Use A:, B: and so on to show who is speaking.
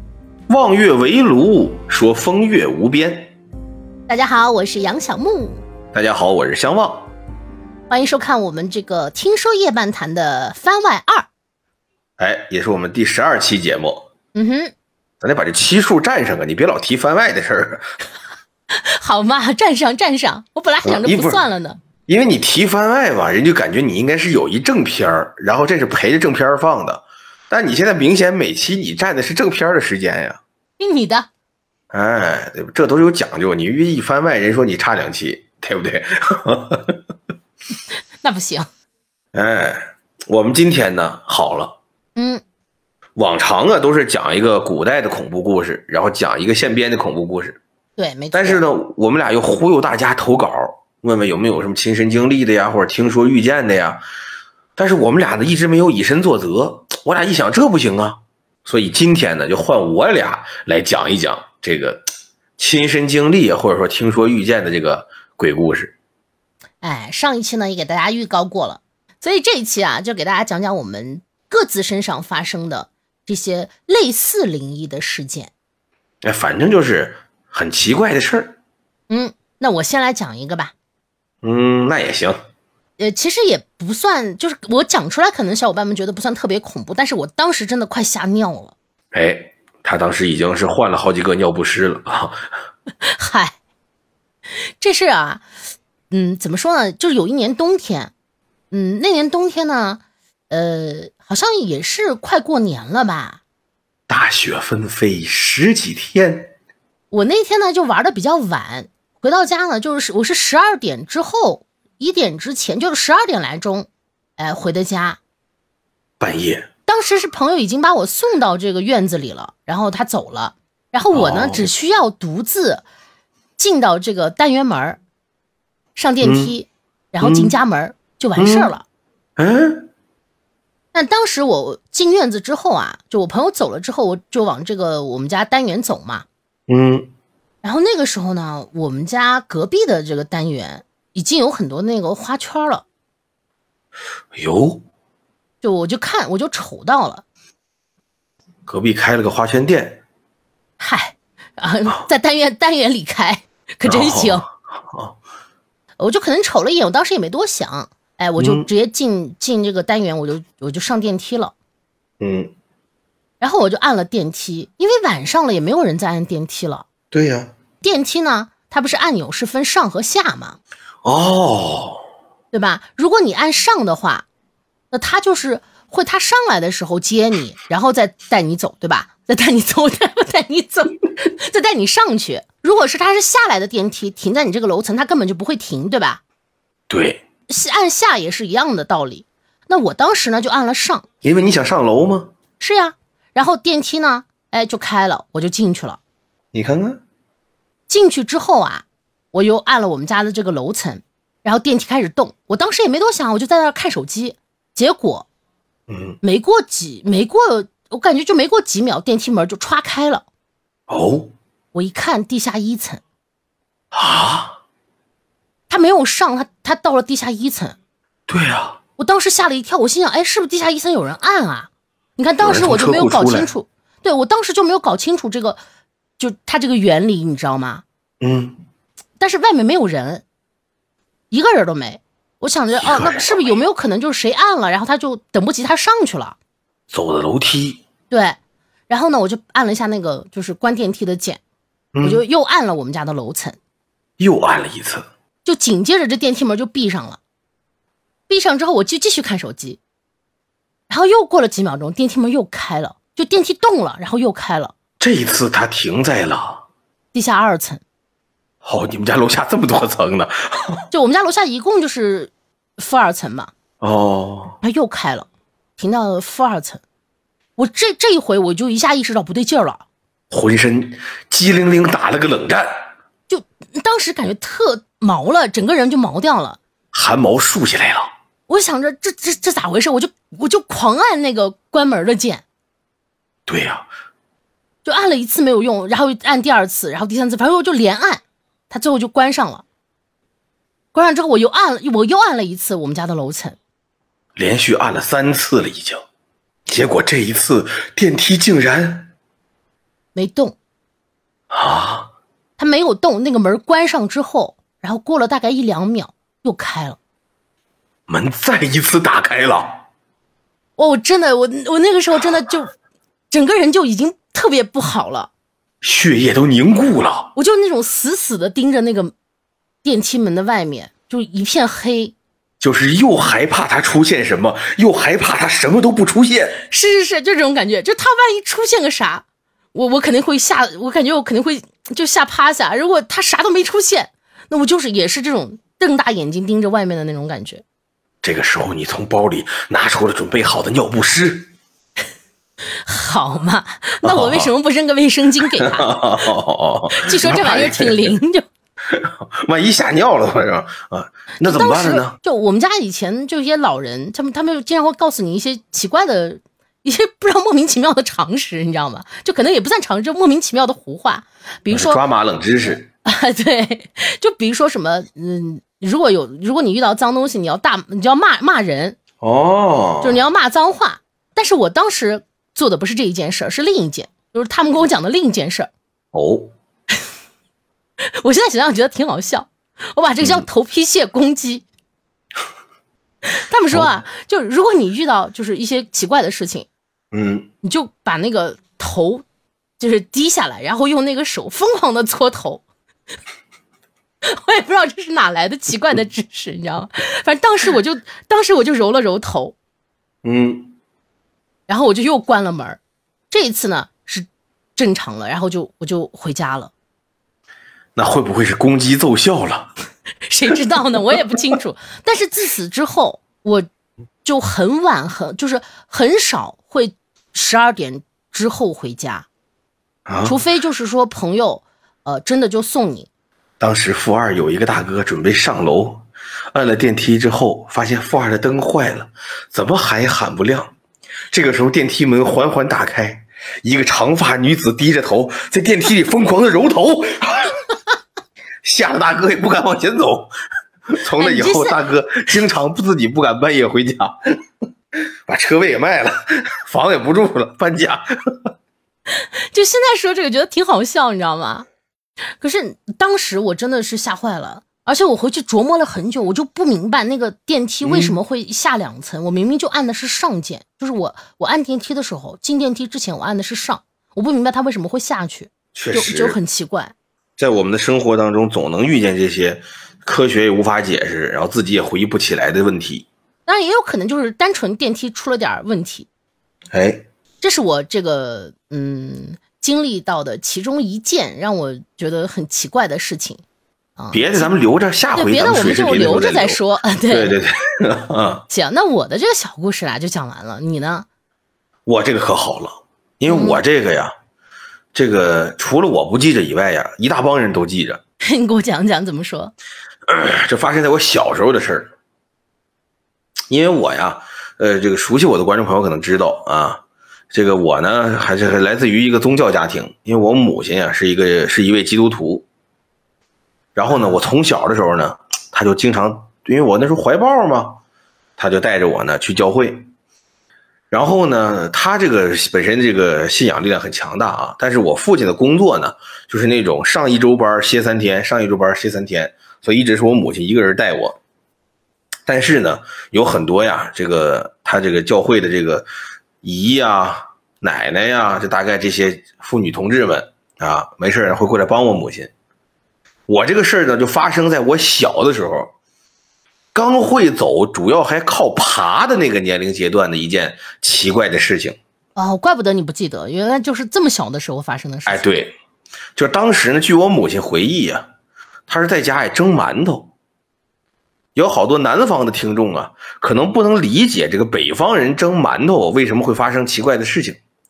A: 望月为炉，说风月无边。
B: 大家好，我是杨小木，
A: 大家好，我是相望。
B: 欢迎收看我们这个《听说夜半谈》的番外二。
A: 哎，也是我们第十二期节目，
B: 嗯哼，
A: 咱得把这期数占上啊！你别老提番外的事儿，
B: 好嘛，站上站上，我本来还想着
A: 嗯一会
B: 不
A: 儿
B: 算了呢。
A: 因为你提番外吧，人就感觉你应该是有一正片儿，然后这是陪着正片儿放的。但你现在明显每期你占的是正片儿的时间呀，
B: 听你的，
A: 哎，对吧这都是有讲究。你一番外，人说你差两期，对不对？
B: 那不行。
A: 哎，我们今天呢，好了。
B: 嗯，
A: 往常啊都是讲一个古代的恐怖故事，然后讲一个现编的恐怖故事。
B: 对，没错。
A: 但是呢，我们俩又忽悠大家投稿，问问有没有什么亲身经历的呀，或者听说遇见的呀。但是我们俩呢一直没有以身作则，我俩一想这不行啊，所以今天呢就换我俩来讲一讲这个亲身经历啊，或者说听说遇见的这个鬼故事。
B: 哎，上一期呢也给大家预告过了，所以这一期啊就给大家讲讲我们各自身上发生的这些类似灵异的事件。
A: 哎，反正就是很奇怪的事儿。
B: 嗯，那我先来讲一个吧。
A: 嗯，那也行。
B: 呃，其实也不算，就是我讲出来，可能小伙伴们觉得不算特别恐怖，但是我当时真的快吓尿了。
A: 哎，他当时已经是换了好几个尿不湿了啊。
B: 嗨，这事啊，嗯，怎么说呢？就是有一年冬天，嗯，那年冬天呢，呃，好像也是快过年了吧。
A: 大雪纷飞十几天，
B: 我那天呢就玩的比较晚，回到家呢就是我是十二点之后，一点之前就是十二点来钟，哎，回的家。
A: 半夜
B: 当时是朋友已经把我送到这个院子里了，然后他走了，然后我呢、
A: 哦
B: 只需要独自进到这个单元门儿，上电梯，然后进家门儿、就完事儿了。
A: 嗯，
B: 但当时我进院子之后啊，就我朋友走了之后，我就往这个我们家单元走嘛。
A: 嗯，
B: 然后那个时候呢，我们家隔壁的这个单元已经有很多那个花圈了，
A: 哟，
B: 就我就看我就瞅到了，
A: 隔壁开了个花圈店，
B: 嗨啊，在单元单元里开，可真行。
A: 哦哦
B: 我就可能瞅了一眼，我当时也没多想，哎，我就
A: 嗯
B: 直接进、进这个单元，我就我就上电梯了，
A: 嗯，
B: 然后我就按了电梯，因为晚上了也没有人再按电梯了。
A: 对呀、
B: 电梯呢，它不是按钮是分上和下嘛，
A: 哦，
B: 对吧？如果你按上的话，那它就是会它上来的时候接你，然后再带你走，对吧？再带你走， 再带你走，再带你上去。如果是它是下来的电梯，停在你这个楼层，它根本就不会停，对吧？
A: 对，
B: 下按下也是一样的道理。那我当时呢就按了上，
A: 因为你想上楼吗？
B: 是呀，然后电梯呢，哎就开了，我就进去了。
A: 你看看，
B: 进去之后啊，我又按了我们家的这个楼层，然后电梯开始动。我当时也没多想，我就在那儿看手机。结果
A: 嗯，
B: 没过几没过，我感觉就没过几秒，电梯门就歘开了。
A: 哦，
B: 我一看地下一层，
A: 啊，
B: 他没有上，他他到了地下一层。
A: 对啊呀、
B: 我当时吓了一跳，我心想，哎，是不是地下一层有人按啊？你看当时我就没有搞
A: 有
B: 清
A: 人从
B: 楚，对我当时就没有搞清楚这个，就它这个原理，你知道吗？
A: 嗯，
B: 但是外面没有人，一个人都没。我想着，
A: 一个
B: 哦，
A: 人
B: 那是不是有没有可能就是谁按了，然后他就等不及他上去了？
A: 走的楼梯，
B: 对，然后呢，我就按了一下那个就是关电梯的键，
A: 嗯
B: 我就又按了我们家的楼层，
A: 又按了一次，
B: 就紧接着这电梯门就闭上了。闭上之后，我就继续看手机，然后又过了几秒钟，电梯门又开了，就电梯动了，然后又开了，
A: 这一次他停在了，
B: 地下二层。
A: 哦，你们家楼下这么多层呢，
B: 就我们家楼下一共就是负二层嘛，
A: 哦，
B: 它又开了，停到了负二层。我这这一回我就一下意识到不对劲儿了，
A: 浑身激灵灵打了个冷战，
B: 就当时感觉特毛了，整个人就毛掉了。
A: 汗毛竖起来了。
B: 我想着这这这咋回事？我就我就狂按那个关门的键，
A: 对呀、
B: 就按了一次没有用，然后按第二次，然后第三次，反正我就连按，它最后就关上了。关上之后，我又按了，我又按了一次我们家的楼层，
A: 连续按了三次了，已经。结果这一次电梯竟然
B: 没动，
A: 啊，
B: 他没有动，那个门关上之后，然后过了大概一两秒又开了。
A: 门再一次打开了。
B: 哦，我真的，我我那个时候真的就，整个人就已经特别不好了，
A: 血液都凝固了，
B: 我就那种死死的盯着那个电梯门的外面，就一片黑。
A: 就是又害怕它出现什么，又害怕它什么都不出现。
B: 是是是，就这种感觉，就他万一出现个啥，我我肯定会吓，我感觉我肯定会就吓趴下。如果他啥都没出现，那我就是也是这种瞪大眼睛盯着外面的那种感觉。
A: 这个时候，你从包里拿出了准备好的尿不湿。
B: 好嘛，那我为什么不扔个卫生巾给他？据说这玩意儿挺灵，就
A: 万一吓尿了，反正啊，那 怎么
B: 当
A: 办
B: 时
A: 呢？
B: 就我们家以前就一些老人，他们他们就经常会告诉你一些奇怪的、一些不知道莫名其妙的常识，你知道吗？就可能也不算常识，就莫名其妙的胡话，比如说
A: 抓马冷知识，
B: 啊， 对，就比如说什么，嗯，如果有，如果你遇到脏东西，你要大，你就要骂骂人，
A: 哦，
B: 就是你要骂脏话。但是我当时做的不是这一件事儿，是另一件，就是他们跟我讲的另一件事儿。
A: 哦，
B: 我现在想想觉得挺好笑，我把这个叫头皮屑攻击。 他们说啊，就如果你遇到就是一些奇怪的事情，
A: 嗯，
B: 你就把那个头就是低下来，然后用那个手疯狂的搓头。 我也不知道这是哪来的奇怪的知识，你知道吗？反正当时我就当时我就揉了揉头，
A: 嗯，
B: 然后我就又关了门儿。这一次呢是正常了，然后就我就回家了。
A: 那会不会是公鸡奏效了？
B: 谁知道呢？我也不清楚。但是自此之后，我就很晚很就是很少会十二点之后回家，
A: 啊，
B: 除非就是说朋友呃真的就送你，
A: 当时负二有一个大哥准备上楼，按了电梯之后，发现负二的灯坏了，怎么喊也喊不亮。这个时候，电梯门缓缓打开，一个长发女子低着头在电梯里疯狂的揉头， 吓得大哥也不敢往前走。从那以
B: 哎你这
A: 后，
B: 是
A: 大哥经常不自己不敢半夜回家，把车位也卖了，房也不住了，搬家。
B: 就现在说这个觉得挺好笑，你知道吗？可是当时我真的是吓坏了，而且我回去琢磨了很久，我就不明白那个电梯为什么会下两层。我明明就按的是上键，就是我我按电梯的时候，进电梯之前我按的是上，我不明白它为什么会下去，
A: 确
B: 就
A: 实，
B: 就很奇怪。
A: 在我们的生活当中，总能遇见这些科学也无法解释，然后自己也回忆不起来的问题。
B: 当然也有可能就是单纯电梯出了点儿问题，
A: 哎，
B: 这是我这个嗯经历到的其中一件让我觉得很奇怪的事情。啊
A: 别的咱们留着，下
B: 对
A: 回
B: 别
A: 咱
B: 的我
A: 水
B: 们
A: 视
B: 就
A: 频的时候
B: 留着
A: 再
B: 再
A: 聊。
B: 说。 啊
A: 对对对，啊，
B: 行，那我的这个小故事啊就讲完了，你呢？
A: 我这个可好了，因为
B: 嗯
A: 我这个呀，这个除了我不记着以外呀，一大帮人都记着。
B: 你给我讲讲怎么说？
A: 这发生在我小时候的事儿。因为我呀，呃，这个熟悉我的观众朋友可能知道啊，这个我呢还是来自于一个宗教家庭，因为我母亲呀是一个是一位基督徒。然后呢，我从小的时候呢，她就经常因为我那时候怀抱嘛，她就带着我呢去教会。然后呢，她这个本身这个信仰力量很强大啊，但是我父亲的工作呢，就是那种上一周班儿歇三天，上一周班儿歇三天，所以一直是我母亲一个人带我。但是呢，有很多呀，这个他这个教会的这个姨呀、奶奶呀，这大概这些妇女同志们啊，没事儿会过来帮我母亲。我这个事儿呢，就发生在我小的时候，刚会走，主要还靠爬的那个年龄阶段的一件奇怪的事情。
B: 哦，怪不得你不记得，原来就是这么小的时候发生的事情。
A: 哎，对，就当时呢，据我母亲回忆啊，她是在家里蒸馒头。有好多南方的听众啊，可能不能理解这个北方人蒸馒头为什么会发生奇怪的事情，